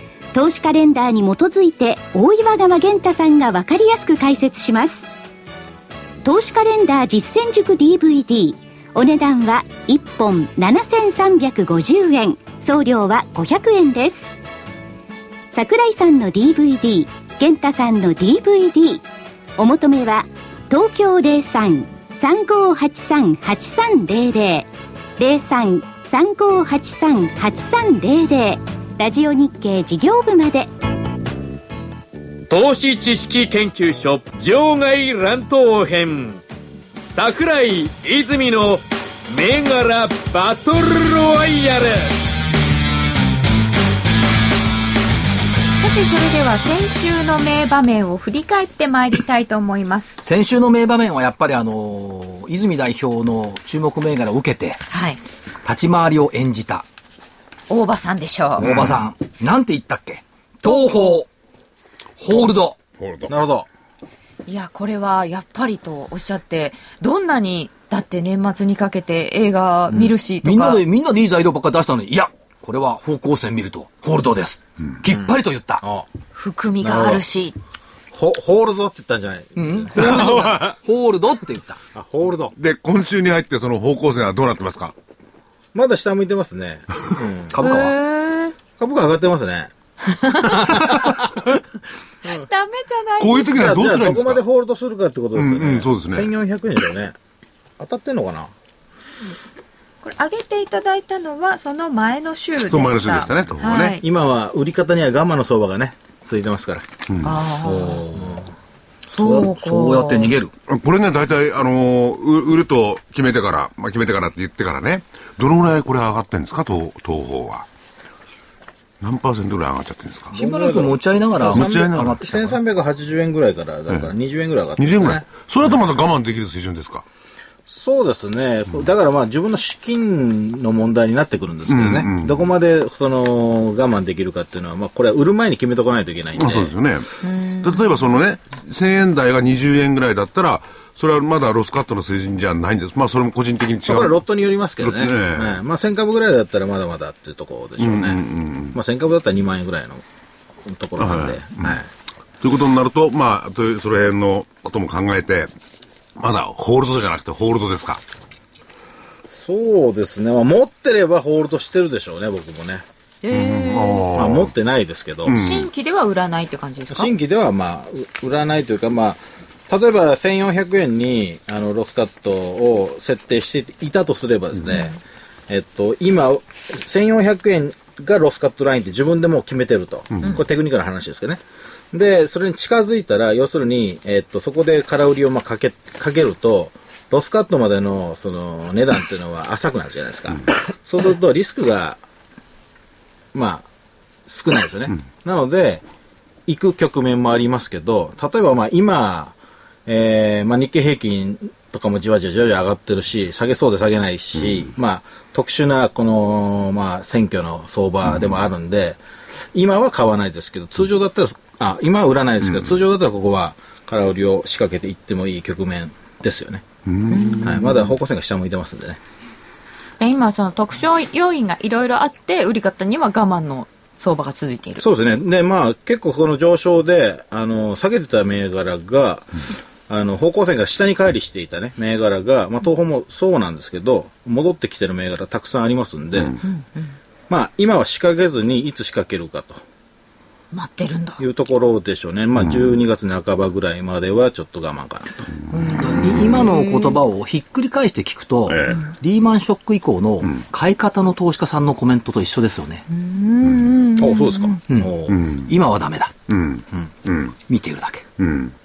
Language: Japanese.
投資カレンダーに基づいて大岩川源太さんが分かりやすく解説します投資カレンダー実践塾 DVD お値段は1本7350円送料は500円です桜井さんの DVD 源太さんの DVD お求めは東京03-3583-8300 03-3583-8300ラジオ日経事業部まで投資知識研究所場外乱闘編桜井泉の銘柄バトルロワイヤルさてそれでは先週の名場面を振り返ってまいりたいと思います先週の名場面はやっぱりあのー泉代表の注目銘柄を受けて、はい立ち回りを演じた大場さんでしょう、大場さん、なんて言ったっけ東方、ホールド。ホールドなるほど。いやこれはやっぱりとおっしゃってどんなにだって年末にかけて映画見るしとみんか、なで、みんなでいい材料ばっかり出したのに、いや、これは方向線見ると、ホールドです。きっぱりと言った。あ含みがあるしほ、ホールドって言ったんじゃない、ホールドって言った。 あ、ホールド。で、今週に入ってその方向性はどうなってますかまだ下向いてますね。株価は。株価上がってますね。ダメじゃないこういうじ時にゃはあどうすればいいどんでこますかでホールドするかってことですよね。うんうんそうですね1400円でしょうね。当たってんのかなこれ上げていただいたのはその前の週でしたの前の週でしたね東方はねはい今は売り方にはガンマの相場がね、ついてますから。あーそうかそうやって逃げる。これね、大体、あのーう売ると決めてから、まあ、決めてからって言ってからね、どのぐらいこれ上がってんですか、東東方は。何パーセントぐらい上がっちゃってるんですか。しばらく持ち合いながら、持ち合いなが上らがってきたから。 1380円ぐらいから、だから20円ぐらい上がってます20ねぐらい。それだとまだ我慢できる水準ですか。そうですね、だからまあ自分の資金の問題になってくるんですけどね、うんうんどこまでその我慢できるかっていうのは、まあ、これは売る前に決めとかないといけないんで、まあそうですよね。で例えばそのね、1000円台が20円ぐらいだったら、それはまだロスカットの水準じゃないんです。まあそれも個人的に違まあこれはロッう。トによりますけどね、ロットねはいまあ、1000株ぐらいだったらまだまだっていうところでしょうね、まあ、1000株だったら2万円ぐらいのところなんで、はいはいということになると、まあ、というその辺のことも考えて、まだホールドじゃなくてホールドですか。そうですね、まあ、持ってればホールドしてるでしょうね、僕もね、えーまあ、持ってないですけど、新規では売らないって感じですか新規ではまあう売らないというかまあ例えば1400円にあのロスカットを設定していたとすればですね、えっと今1400円がロスカットラインって自分でもう決めてると、これテクニカルな話ですけどねでそれに近づいたら要するに、えっとそこで空売りをまあかけかけるとロスカットまでのその値段っていうのは浅くなるじゃないですか、そうするとリスクがまあ少ないですよね、なので行く局面もありますけど、例えばまあ今、えーまあ、日経平均とかもじわじわじわじわ上がってるし、下げそうで下げないし、まあ、特殊なこの、まあ、選挙の相場でもあるんで、今は買わないですけど、通常だったら、あ今は売らないですけど、通常だったらここは空売りを仕掛けていってもいい局面ですよね。はい、まだ方向線が下向いてますんでね。で今その特徴要因がいろいろあって売り方には我慢の相場が続いているそうですね。で、まあ、結構この上昇で、あの、下げてた銘柄が、あの、方向線が下に乖離していたね、銘柄が、まあ、東方もそうなんですけど、戻ってきてる銘柄たくさんありますんで、まあ、今は仕掛けずにいつ仕掛けるか待ってるんだというところでしょうね。まあ、12月半ばぐらいまではちょっと我慢かなと。い今の言葉をひっくり返して聞くと、リーマンショック以降の買い方の投資家さんのコメントと一緒ですよね。あ、そうですか。おう今はダメだ。うん。見ているだけ。うん。